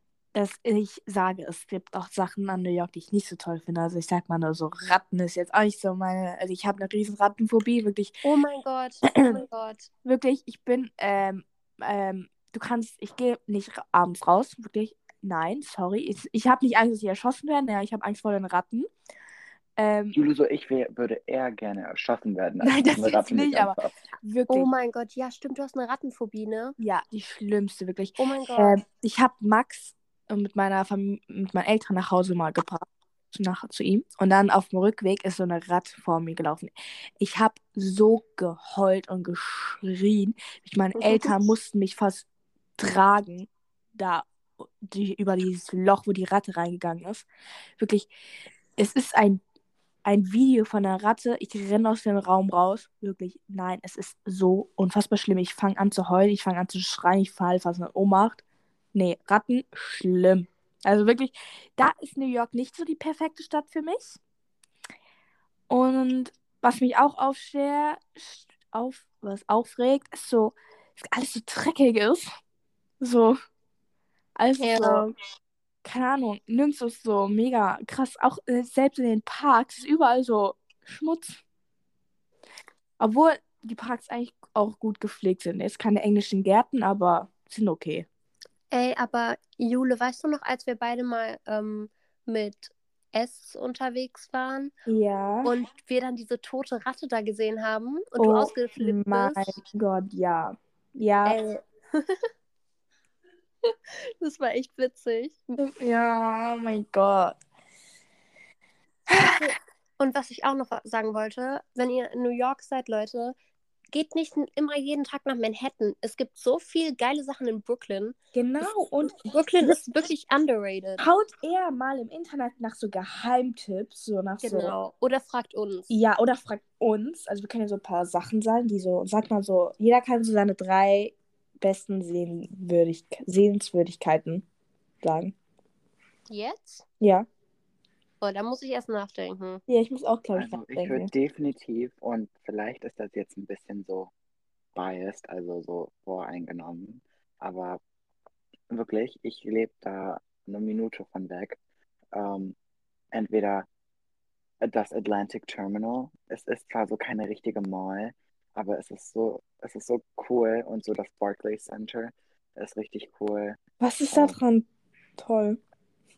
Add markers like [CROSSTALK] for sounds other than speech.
dass ich sage, es gibt auch Sachen an New York, die ich nicht so toll finde. Also ich sag mal nur so, Ratten ist jetzt auch nicht so meine. Also ich habe eine riesen Rattenphobie, wirklich. Oh mein Gott, oh mein [CLEARS THROAT] Gott. Wirklich, ich bin, ähm, ähm, du kannst, ich gehe nicht abends raus, wirklich. Nein, sorry. Ich, ich habe nicht Angst, dass ich erschossen werde. Ja, ich habe Angst vor den Ratten. Ähm, Julu, so ich wär, würde eher gerne erschossen werden. [LAUGHS] Nein, das mich nicht, aber- wirklich. Oh mein Gott, ja, stimmt, du hast eine Rattenphobie, ne? ja, die schlimmste, wirklich. Oh mein Gott. Ähm, ich habe Max äh, mit meiner Familie, mit meinen Eltern nach Hause mal gebracht. zu- Nach, zu ihm. Und dann auf dem Rückweg ist so eine Ratte vor mir gelaufen. Ich habe so geheult und geschrien. Ich, meine [LAUGHS] Eltern mussten mich fast tragen, da die, über dieses Loch, wo die Ratte reingegangen ist. Wirklich, es ist ein, ein Video von einer Ratte. Ich renne aus dem Raum raus. Wirklich, nein, es ist so unfassbar schlimm. Ich fange an zu heulen, ich fange an zu schreien, ich falle fast in Ohnmacht. Nee, Ratten, schlimm. Also wirklich, da ist New York nicht so die perfekte Stadt für mich. Und was mich auch aufschwer, auf, was aufregt, ist so, dass alles so dreckig ist. So, alles Ja. so, keine Ahnung, nirgends ist so mega krass. Auch äh, selbst in den Parks ist überall so Schmutz. Obwohl die Parks eigentlich auch gut gepflegt sind. Jetzt keine englischen Gärten, aber sind okay. Ey, aber Jule, weißt du noch, als wir beide mal ähm, mit S unterwegs waren Ja. und wir dann diese tote Ratte da gesehen haben und du Oh ausgeflippt mein bist? Gott, ja. Ja. Ey. [LAUGHS] [LAUGHS] das war echt witzig. Ja, oh mein Gott. Und was ich auch noch sagen wollte, wenn ihr in New York seid, Leute, geht nicht immer jeden Tag nach Manhattan. Es gibt so viele geile Sachen in Brooklyn. Genau. Und Brooklyn ist wirklich underrated. haut eher mal im Internet nach so Geheimtipps, so nach so. Genau. Oder fragt uns. Ja, oder fragt uns. Also wir können ja so ein paar Sachen sagen, die so, sag mal so, jeder kann so seine drei besten Sehenwürdig Sehenswürdigkeiten sagen. Jetzt? Ja. Oh, da muss ich erst nachdenken. Ja, ich muss auch, glaube ich, Also ich würde nachdenken. definitiv, und vielleicht ist das jetzt ein bisschen so biased, also so voreingenommen, aber wirklich, ich lebe da eine Minute von weg. Ähm, entweder das Atlantic Terminal, es ist zwar so keine richtige Mall, aber es ist so, es ist so cool und so das Barclays Center ist richtig cool. Was ist da dran toll?